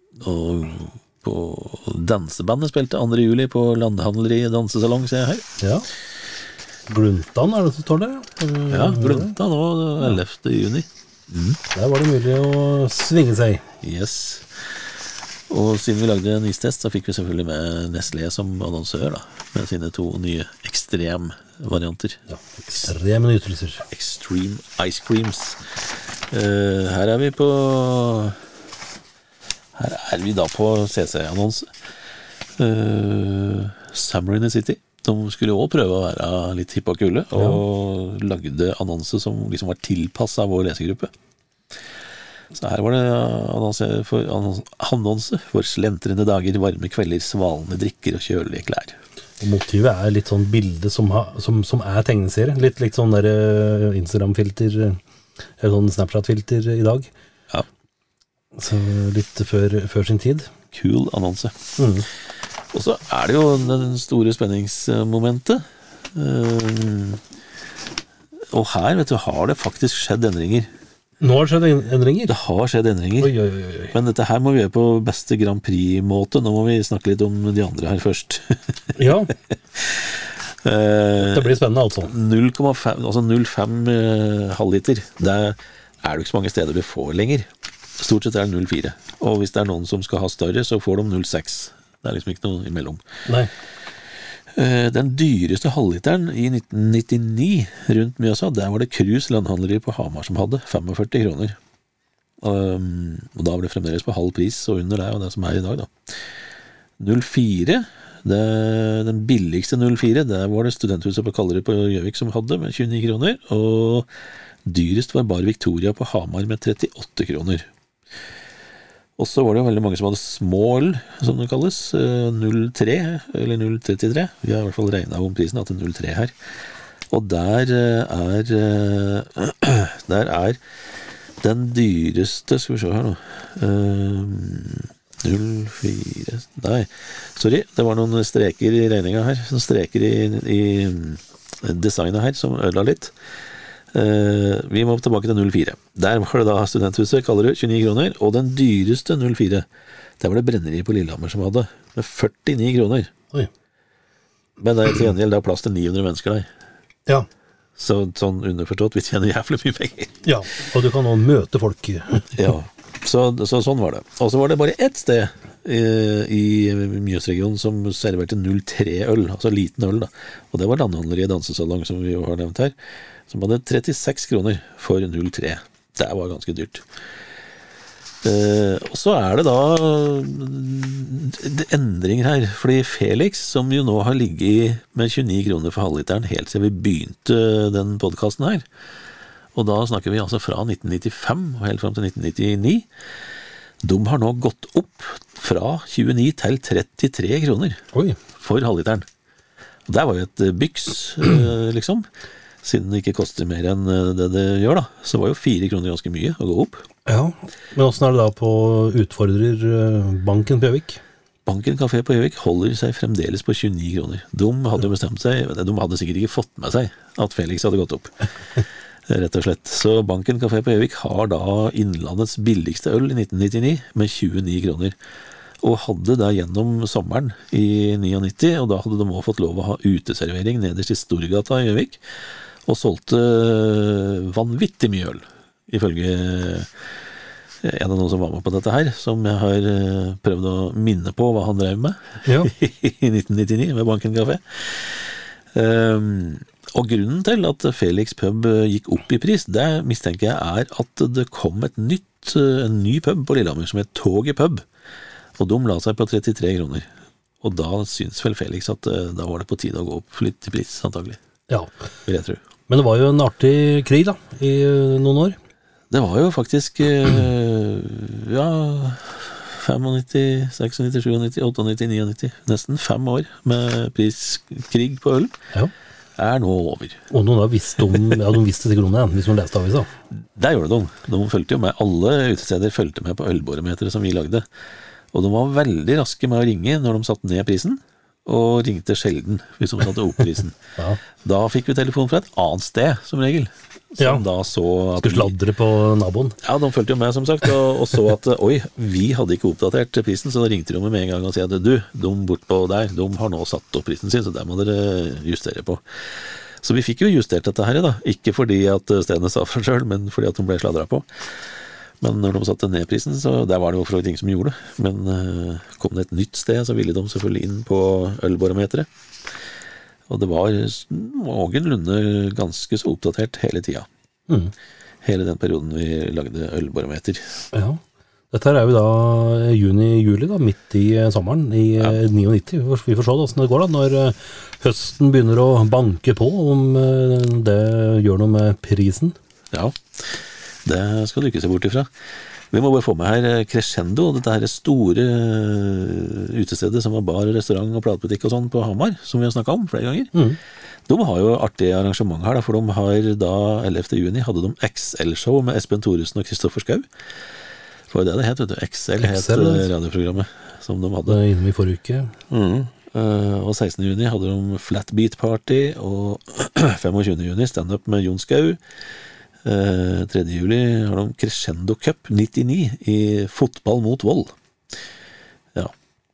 og på dansebandet spilte 2. juli på Landhandleri dansesalong, ser jeg her. Ja. Gluntan er det som står der? ja. Ja, og nå 11. juni. Der var det mulig å svinge seg. Yes. Og siden vi lagde en istest, så fikk vi selvfølgelig med Nestlé som annonsør, da. Med sine to nye ekstremvarianter. Ja, Ekstreme nytelser. Extreme Ice Creams. Uh, her er vi på Her er vi da på CC-annonse. Uh, Summer in the City. De skulle òg prøve å være litt hippe og kule, og lagde annonse som liksom var tilpassa vår lesegruppe. Så her var det annonse for, annonse, for slentrende dager, varme kvelder, svalende drikker og kjølige klær. Motivet er litt sånn bilde som, ha, som, som er tegneserie. Litt, litt sånn der eh, Instagram-filter, eh, eller sånn Snapchat-filter i dag. Ja, Så litt før, før sin tid. Kul annonse. Mm. Og så er det jo den store spenningsmomentet. Eh, og her, vet du, har det faktisk skjedd endringer. Nå har det skjedd endringer. Det har skjedd endringer. Oi, oi, oi. Men dette her må vi gjøre på beste Grand Prix-måte. Nå må vi snakke litt om de andre her først. Ja, Eh, det blir spennende, altså. 0,5 altså 0,5 eh, halvliter. Det er det ikke så mange steder du får lenger. Stort sett er det 0,4. Og hvis det er noen som skal ha større, så får de 0,6. Det er liksom ikke noe imellom. Nei. Eh, Den dyreste halvliteren i 1999 rundt Mjøsa, der var det Cruise landhandleri på Hamar som hadde 45 kroner. Um, og da var det fremdeles på halv pris og under det og det som er i dag, da. 04, det, den billigste 04, der var det studenthuset på Kallerud på Gjøvik som hadde, med 29 kroner. Og dyrest var Bar Victoria på Hamar med 38 kroner. Og så var det jo veldig mange som hadde small, som det kalles. eh, 03, eller 033. Vi har i hvert fall regna om prisen da, til 03 her. Og der eh, er eh, Der er den dyreste Skal vi se her nå eh, 04 Nei, sorry. Det var noen streker i regninga her. Noen streker i, i designet her som ødela litt. Eh, vi må tilbake til 04. Der var det da studenthuset, kaller du, 29 kroner. Og den dyreste 04, der var det brenneriet på Lillehammer som hadde, med 49 kroner. Oi. Men det er til gjengjeld det er plass til 900 mennesker der. Ja. Så sånn underforstått, vi tjener jævlig mye penger. ja. Og du kan nå møte folk. Ja. Så, så sånn var det. Og så var det bare ett sted eh, i Mjøsregionen som serverte 03-øl, altså liten øl, da. Og det var Landhandleriet Dansesalong, som vi har nevnt her, som hadde 36 kroner for 03. Det var ganske dyrt. Uh, og så er det da eh, endringer her, fordi Felix, som jo nå har ligget med 29 kroner for halvliteren helt siden vi begynte den podkasten her, og da snakker vi altså fra 1995 og helt fram til 1999, de har nå gått opp fra 29 til 33 kroner Oi. for halvliteren. Og Det var jo et byks, uh, liksom. Siden det ikke koster mer enn eh, det det gjør, da. Så var jo fire kroner ganske mye å gå opp. Ja. Men åssen er det da på utfordrer eh, banken på Gjøvik? Banken kafé på Gjøvik holder seg fremdeles på 29 kroner. De hadde jo bestemt seg, de hadde sikkert ikke fått med seg at Felix hadde gått opp. Rett og slett. Så Banken kafé på Gjøvik har da Innlandets billigste øl i 1999 med 29 kroner. Og hadde da gjennom sommeren i 99, og da hadde de òg fått lov å ha uteservering nederst i Storgata i Gjøvik, og solgte vanvittig mye øl, ifølge en av noen som var med på dette her, som jeg har eh, prøvd å minne på hva han drev med Ja. i 1999 ved Banken kafé. Um, og grunnen til at Felix pub eh, gikk opp i pris, det mistenker jeg er at det kom et nytt, eh, en ny pub på Lillehammer som het Toget pub. Og de la seg på 33 kroner. Og da syns vel Felix at eh, da var det på tide å gå opp litt i pris, antagelig. ja. Vil jeg tro. Men det var jo en artig krig, da, i eh, noen år. Det var jo faktisk eh, ja 95, 96, 97, 98, 99. Nesten fem år med priskrig på øl Ja. er nå over. Og noen har visste om Ja, de visste sikkert om det, hvis de leste avisa. Der gjorde de. De fulgte jo med. Alle utesteder fulgte med på ølbarometeret som vi lagde. Og de var veldig raske med å ringe når de satte ned prisen, og ringte sjelden hvis de satte opp prisen. Ja. Da fikk vi telefon fra et annet sted, som regel. Som Ja. da så at Skulle sladre på naboen. Ja, de fulgte jo med, som sagt, og, og så at oi, vi hadde ikke oppdatert prisen, så da ringte de med en gang og sa at du, de bortpå der, de har nå satt opp prisen sin, så der må dere justere på. Så vi fikk jo justert dette her, da. Ikke fordi at stedene sa for sjøl, men fordi at de ble sladra på. Men når de satte ned prisen, så der var det jo for så vidt ingen som gjorde det. Men eh, kom det et nytt sted, så ville de selvfølgelig inn på ølbarometeret. Og det var noenlunde ganske så oppdatert hele tida. Mm. Hele den perioden vi lagde ølbarometer. Ja. Dette er jo da juni-juli, da, midt i eh, sommeren i ja. 99. Vi får- se åssen det går da, når eh, høsten begynner å banke på, om eh, det gjør noe med prisen. Ja, det skal du ikke se bort ifra. Vi må bare få med her eh, Crescendo, dette her store eh, utestedet som var bar, restaurant og platebutikk og sånn på Hamar, som vi har snakka om flere ganger. De har jo artig arrangement her, for de har da 11. juni hadde de XL-show med Espen Thoresen og Kristoffer Schou. Jo det det het, vet du. XL XL, eh, radioprogrammet som de hadde. Det innom i forrige uke. Eh, og 16. juni hadde de Flatbeat Party, og 25. juni standup med Jon Skau. Eh, 3. juli har de Crescendo Cup 99 i fotball mot vold. Ja.